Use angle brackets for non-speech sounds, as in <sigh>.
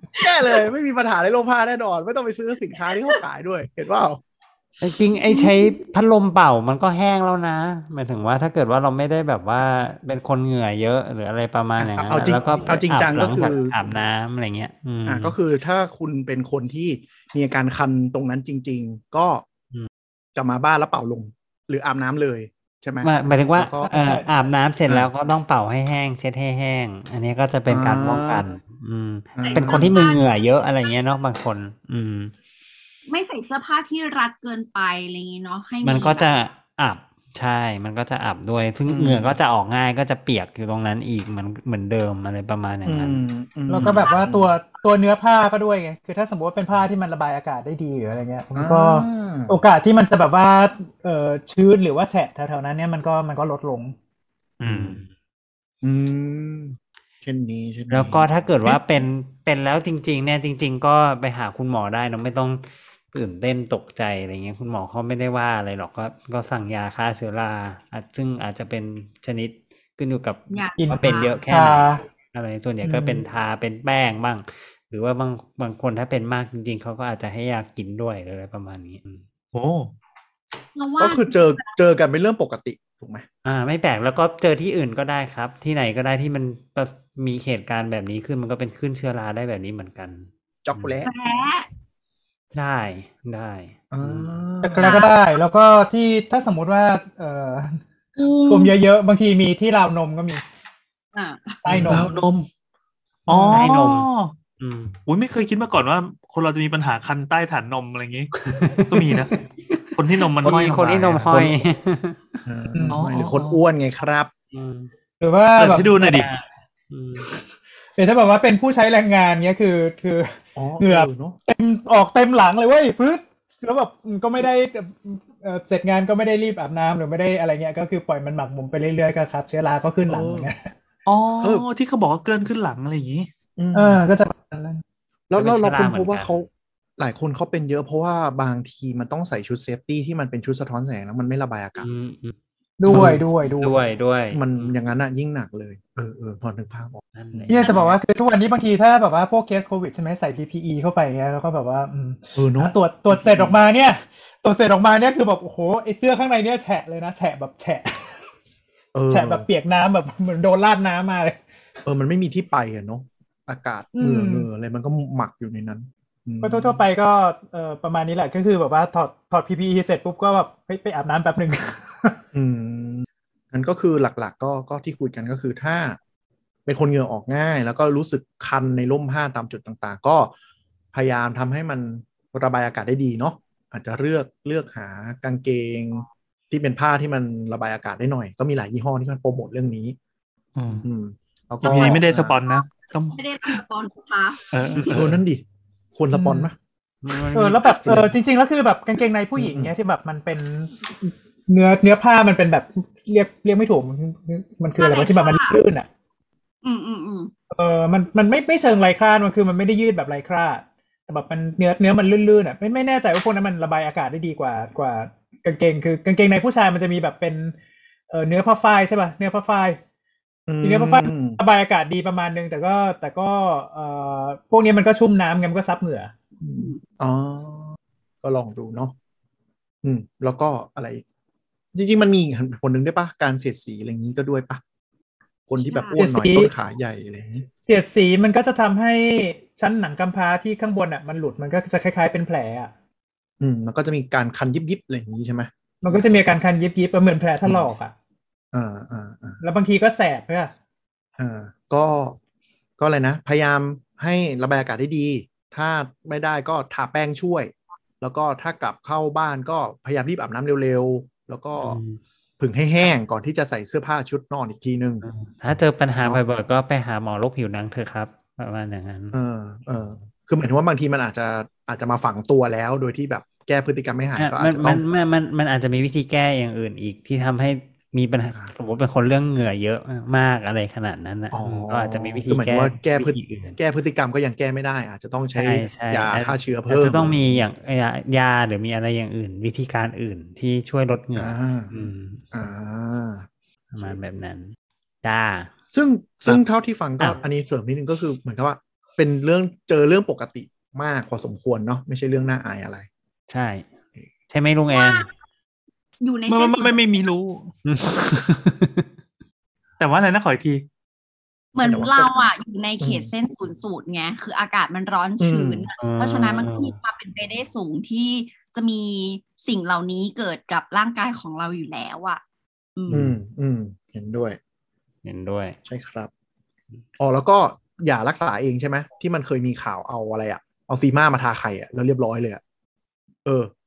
แก้เลยไม่มีปัญหาในร่มผ้าแน่นอน ไม่ต้องไปซื้อสินค้าที่เขาขายด้วย เห็นเปล่า จริงๆไอ้ใช้พัดลมเป่ามันก็แห้งแล้วนะ หมายถึงว่าถ้าเกิดว่าเราไม่ได้แบบว่าเป็นคนเหงื่อเยอะหรืออะไรประมาณอย่างนั้น เอา อะ จริง แล้วก็ เอาจริงจัง บห ก็ ลั คือ จาก อ อาบน้ำอะไรเงี้ย อืม อ่ะก็คือถ้าคุณเป็นคนที่มีอาการคันตรงนั้นจริง ๆ ก็ อืม จะมาบ้านแล้วเป่าลมหรืออาบน้ำเลยใช่ไหม หมายหมายถึงว่า แล้วก็ เอ่ออาบน้ำเสร็จ อ่า แล้วก็ต้องเป่าให้แห้ง เช็ดให้แห้ง อันนี้ก็จะเป็นการ อ่า ป้องกัน อืม อ่า เป็นคนที่มีเหงื่อเยอะอะไรเงี้ยเนาะบางคน อืม ไม่ใส่เสื้อผ้าที่รัดเกินไปอะไรอย่างงี้เนาะให้ มันก็จะ แบบ อับใช่ มันก็จะอับด้วย ซึ่ง อืม เหงื่อก็จะออกง่ายก็จะเปียกอยู่ตรงนั้นอีกเหมือนเหมือนเดิมอะไรประมาณอย่างนั้น อืมอืม แล้วก็แบบว่าตัวตัวเนื้อผ้าก็ด้วยไงคือถ้าสมมติว่าเป็นผ้าที่มันระบายอากาศได้ดีหรืออะไรเงี้ยมันก็ อ่า โอกาสที่มันจะแบบว่าเอ่อชื้นหรือว่าแฉะแถวๆนั้นเนี่ยมันก็มันก็ลดลง อืม อืมเช่นนี้เช่นนี้ แล้วก็ถ้าเกิดว่าเป็นเป็นแล้วจริง ๆ เนี่ยจริง ๆ ก็ไปหาคุณหมอได้เนอะไม่ต้องตื่นเต้นตกใจอะไรเงี้ยคุณหมอเขาไม่ได้ว่าอะไรหรอกก็ก็สั่งยาฆ่าเชื้อราอาจซึ่งอาจจะเป็นชนิดขึ้นอยู่กับ อยาก กิน ว่าเป็นเยอะแค่ไหน ทา อะไรส่วนใหญ่ก็เป็นทาเป็นแป้งบ้าง หรือว่าบางบางคนถ้าเป็นมากจริง ๆเขาก็อาจจะให้ยากินด้วยหรืออะไรประมาณนี้อืม โอ้ เราว่า ก็คือเจอเจอกันเป็นเรื่องปกติถูกไหม อ่า ไม่แปลกแล้วก็เจอที่อื่นก็ได้ครับ ที่ไหนก็ได้ที่มันประมีเหตุการณ์แบบนี้ขึ้นมันก็เป็นขึ้นเชื้อราได้แบบนี้เหมือนกัน จ็อกโกแลต แพ้ ได้ได้อืม แต่ก็ก็ได้ แล้วก็ที่ถ้าสมมุติว่าเอ่ออก ก ลุ่มเยอะๆบางทีมีที่ราวนมก็มี อ่ะ ใต้นม ราวนม อ๋อ อืม อุ้ยไม่เคยคิดมาก่อนว่า คนเราจะมีปัญหาคันใต้ฐานนมอะไรอย่างงี้ ก็มีนะ คนที่นมมัน คน ห้อยลง คนที่นม มา ห้อย <laughs> อ่า อืม หรือคนอ้วนไงครับ หรือว่า เปิด แบบ ให้ดูหน่อยดิ อืม หรือถ้าแบบว่าเป็นผู้ใช้แรงงานเนี้ยคือคือ อ๋อ เหงื่อ เนาะ เต็มออกเต็มหลังเลยเว้ยพื้นแล้วแบบก็ไม่ได้เอ่อเสร็จงานก็ไม่ได้รีบอาบน้ำหรือไม่ได้อะไรเงี้ยก็คือปล่อยมันหมักหมมไปเรื่อยๆก็ครับ เชื้อราก็ขึ้นหลังเหมือนกัน อ๋อที่เขาบอกว่าเกินขึ้นหลังอะไรอย่างงี้ อืม เออก็จะประมาณนั้น แล้วแล้วเราคนพบว่าเขาหลายคนเขาเป็นเยอะเพราะว่าบางทีมันต้องใส่ชุดเซฟตี้ที่มันเป็นชุดสะท้อนแสงแล้วมันไม่ระบายอากาศ อืมอืม ด้วยด้วยด้ ด้ ว วย ยด้วย มันอย่างนั้นอ่ะยิ่งหนักเลย เออเออพอนึกภาพออก นั่นแหล เนี่ยจะบอกว่าคือทุกวันนี้บางทีถ้าแบบว่าพวกเคสโควิดใช่ไหมใส่ PPE เข้าไปเงี้ยแล้วก็แบบว่าอืม เออเนาะ ตรวจตรวจเสร็จออกมาเนี่ยตรวจเสร็จออกมาเนี่ยคือแบบโอ้โหไอเสื้อข้างในเนี่ยแฉะเลยนะแฉะแบบแฉะ เออ แฉะแบบเปียกน้ำแบบเหมือนโดนราดน้ำมาเลย เออมันไม่มีที่ไปอ่ะเนาะอากาศ อื เห ม งื่อเหงื่ออะไรมันก็หมักอยู่ในนั้นอืม ก็ทั่วๆไปก็เอ่อประมาณนี้แหละก็คือแบบว่าถอดถอด PPE เสร็จปุ๊บก็แบบไปไปอาบน้ำแป๊บหนึ่ง <laughs> อืมงั้นก็คือหลักๆ ก็ก็ที่คุยกันก็คือถ้าเป็นคนเหงื่อออกง่าย แล้วก็รู้สึกคันในร่มผ้าตามจุดต่างๆ ก็พยายามทำให้มันระบายอากาศได้ดีเนาะอาจจะเลือกเลือกหากางเกง ที่เป็นผ้าที่มันระบายอากาศได้หน่อย ก็มีหลายยี่ห้อที่มันโปรโมทเรื่องนี้ อืม อืมแล้วก็ ทีนี้ไม่ได้สปอนนะต้อง ไม่ได้รับสปอนเซอร์คะ เออ เออนั่นดิควรสปอนปะ มัน เออแล้วแบบเออจริงๆแล้วคือแบบกางเกงในผู้หญิงเนี่ยที่แบบมันเป็นเนื้อเนื้อผ้ามันเป็นแบบเรียกเรียกไม่ถูกมันมันคืออะไรวะที่แบบมันลื่นอ่ะ อืมอืมอืม เออมันมันไม่ไม่เชิงไรคราดมันคือมันไม่ได้ยืดแบบไรคราดแต่แบบมันเนื้อเนื้อมันลื่นๆอ่ะไม่ไม่แน่ใจว่าพวกนั้นมันระบายอากาศได้ดีกว่ากว่ากางเกงคือกางเกงในผู้ชายมันจะมีแบบเป็นเออเนื้อผ้าฝ้ายใช่ป่ะเนื้อผ้าฝ้าย จริงๆแล้วฟ้าระบายอากาศดีประมาณนึง แต่ก็แต่ก็เอ่อพวกนี้มันก็ชุ่มน้ำไงมันก็ซับเหงื่อ อ๋อ ก็ลองดูเนาะ อืม แล้วก็อะไรอีกจริง ๆ มันมีอีกผลหนึ่งด้วยปะการเสียดสีอะไรอย่างนี้ก็ด้วยปะคนที่แบบอ้วนหน่อย เสียดสี ต้นขาใหญ่อะไรอย่างนี้ เสียดสีมันก็จะทำให้ชั้นหนังกำพร้าที่ข้างบนอ่ะมันหลุดมันก็จะคล้ายๆเป็นแผลอ่ะ อืม มันก็จะมีการคันยิบยิบๆอะไรอย่างนี้ใช่ไหม มันก็จะมีอาการคันยิบยิบๆเหมือนแผลถลอกอ่ะ อ่าอ่าอ่า แล้วบางทีก็แสบเพื่อ อ่าก็ ก็อะไรนะ พยายามให้ระบายอากาศได้ดี ถ้าไม่ได้ก็ทาแป้งช่วย แล้วก็ถ้ากลับเข้าบ้านก็พยายามรีบอาบน้ำเร็วๆ แล้วก็ อืม ผึ่งให้แห้งก่อนที่จะใส่เสื้อผ้าชุดนอนอีกทีนึง ถ้าเจอปัญหาบ่อยๆก็ไปหาหมอโรคผิวหนังเถอะครับ ประมาณอย่างนั้น เออเออคือหมายถึงว่าบางทีมันอาจจะอาจจะมาฝังตัวแล้วโดยที่แบบแก้พฤติกรรมไม่หาย อ่ะ ก็อาจ มัน จะ มั ต้อน ง มันมันมันอาจจะมีวิธีแก้อย่างอื่นอีกที่ทำให้มีปัญหา อ่า สมมติเป็นคนเรื่องเหงื่อเยอะมากอะไรขนาดนั้นนะ อ๋อ มก็อาจจะมีวิธี คือหมายถึงแก้ว่าแก้พฤ วิ ติ ธีอื่น แก้พฤติกรรมก็ยังแก้ไม่ได้ อาจจะต้องใช้ ใช่ ยา ใช่ ฆ่าเชื้อ จ เพิ่ม จะต้องมีอย่างยายาหรือมีอะไรอย่างอื่น วิธีการอื่นที่ช่วยลดเหงื่อ อ่า ออืม อ่า ประมาณแบบนั้นจ้า ซึ่งซึ่งเท่าที่ฟังก็ อ่ะ อันนี้เสริมนิดนึงก็คือเหมือนกับว่า เป็นเรื่องเจอเรื่องปกติมากพอสมควรเนาะไม่ใช่เรื่องน่าอายอะไร ใช่ ใช่ไหมลุงแอน <laughs> อยู่ใน ไม่ เส้น ไม่ไม่ไม่มีรู้ อืม แต่ว่าอะไรนะขออีกที เหมือน แต่ว่า เราอ่ะอยู่ในเขต อืม เส้นศูนย์สูตรไงคืออากาศมันร้อนชื้นอะเพราะฉะนั้นมันก็มีความเป็นไปได้สูงที่จะมีสิ่งเหล่านี้เกิดกับร่างกายของเราอยู่แล้วอ่ะ อืม ืมอืมเห็นด้วย เห็นด้วย ใช่ครับอ๋อแล้วก็อย่ารักษาเองใช่ไหมที่มันเคยมีข่าวเอาอะไรอะเอาซีมามาทาไข่อะแล้วเรียบร้อยเลยอะเออ